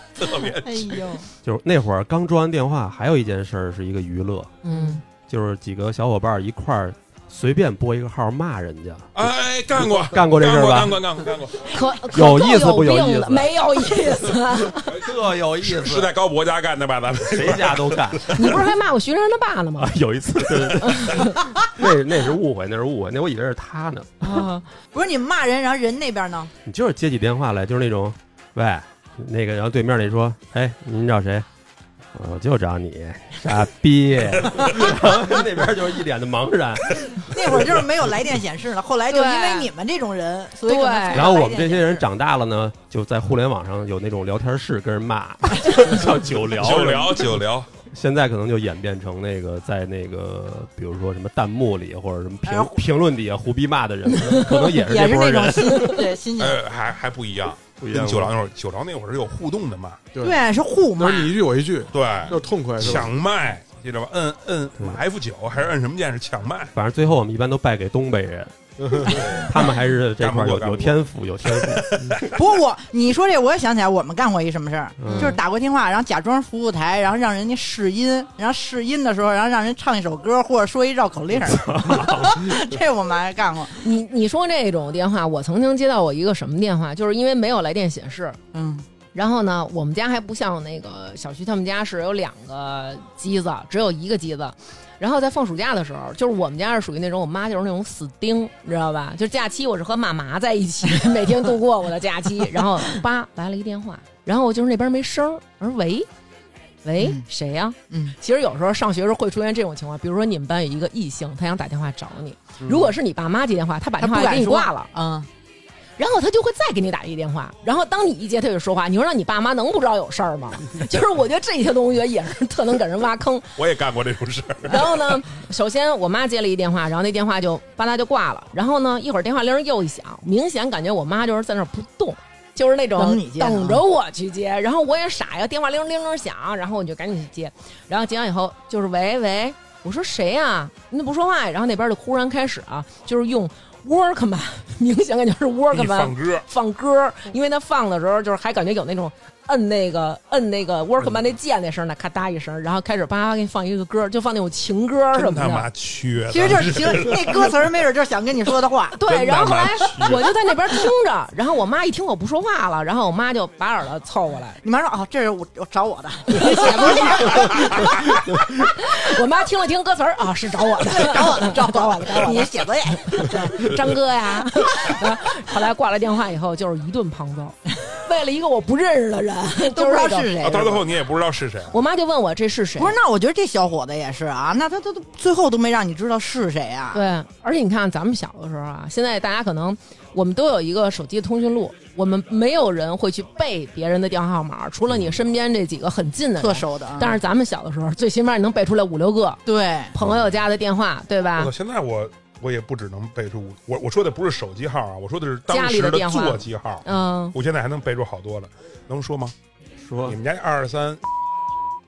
特别哎呦，就是那会儿刚装完电话，还有一件事儿是一个娱乐，嗯，就是几个小伙伴儿一块儿随便拨一个号骂人家，哎，干过干过这事儿吧干过干过干过，可可有意思够不有病意的思没有意思。这哎有意是是在高博家干的吧？咱们谁家都干。 你不是还骂过徐峥他爸了吗啊？， 有一次，对对对那那是误会，那是误会，那我以为是他呢。啊，不是你骂人，然后人那边呢？你就是接起电话来，就是那种，喂，那个，然后对面那说，哎，您找谁？我就找你， 傻逼。 然后那边就是一脸的茫然，那会儿就是没有来电显示了，后来就对因为你们这种人，所以可能对出然后来我们这些来电人显示长大了呢，就在互联网上有那种聊天室跟 人骂，叫九聊。久。聊久聊，现在可能就演变成那个在那个，比如说什么弹幕里或者什么哎呦评评论底下胡逼骂的 人，可能也是也这是波那人种。新对新 鲜，呃，还还不一样，不一样跟九聊那会儿，九聊那会儿是有互动的嘛？对对是互骂都是，你一句我一句，对，就是痛快是吧？ 抢麦，记着吧？摁摁对 F 九还是摁什么键是抢麦？反正最后我们一般都败给东北 人，他们还是这块儿有干不过干不过有天赋，有天赋。不过我你说这，我也想起来我们干过一什么事儿，嗯就是打过电话，然后假装服务台，然后让人家试音，然后试音的时候，然后让人唱一首歌或者说一绕口令儿， 这我们还干过。你你说这种电话，我曾经接到过一个什么电话，就是因为没有来电显示，嗯，然后呢，我们家还不像那个小徐他们家是有两个机子，只有一个机子。然后在放暑假的时候，就是我们家是属于那种，我妈就是那种死盯，你知道吧？就假期我是和妈妈在一起，每天度过我的假期。然后叭来了一电话，然后就是那边没声儿，我说喂，喂，嗯谁呀、嗯，其实有时候上学时候会出现这种情况，比如说你们班有一个异性，他想打电话找你，如果是你爸妈接电话，他把嗯电他不话敢给你说挂了。嗯，然后他就会再给你打一电话，然后当你一接他就说话，你说让你爸妈能不知道有事 儿吗？就是我觉得这些东西也是特能给人挖坑。我也干过这种事儿，然后呢，首先我妈接了一电话，然后那电话就吧嗒就挂了。然后呢，一会儿电话铃儿又一响，明显感觉我妈就是在那儿不动，就是那种等你接呢啊等着我去接。然后我也傻呀，电话铃儿铃铃响，然后我就赶紧去接。然后接完以后就是喂喂，我说谁呀、你怎么不说话呀？然后那边就忽然开始啊，就是用 Workman，明 显感觉是你 Workman 放歌，放歌儿，因为他放的时候就是还感觉有那种摁那个摁那个 Workman 那键那声儿呢，咔嗒一声儿，然后开始叭叭给你放一个歌儿，就放那种情歌儿什真么他的。妈缺！其实就是其实那歌词儿没准就是想跟你说的话。对，真然后他后妈来缺我就在那边听着，然后我妈一听我不说话了，然后我妈就把耳朵凑过来，你妈说哦，这是我我找我的，我妈听了听歌词儿啊，是找我 的，找我的，找我的，找我的，你写作业。啊张哥呀。然后后来挂了电话以后，就是一顿胖揍， 为了一个我不认识的人，都就不知道那种是谁啊，到最后你也不知道是谁，我妈就问我这是谁，不是，那我觉得这小伙子也是啊，那他他都最后都没让你知道是谁啊。对，而且你看咱们小的时候啊，现在大家可能我们都有一个手机通讯录，我们没有人会去背别人的电话号码，除了你身边这几个很近的特人。熟的啊。但是咱们小的时候，最起码你能背出来五六个对，朋友家的电话，对我嗯吧操！？现在我我也不只能背出五我我说的不是手机号啊，我说的是当家里时的电话座机号。嗯，我现在还能背出好多了，能说吗？说你们家二二三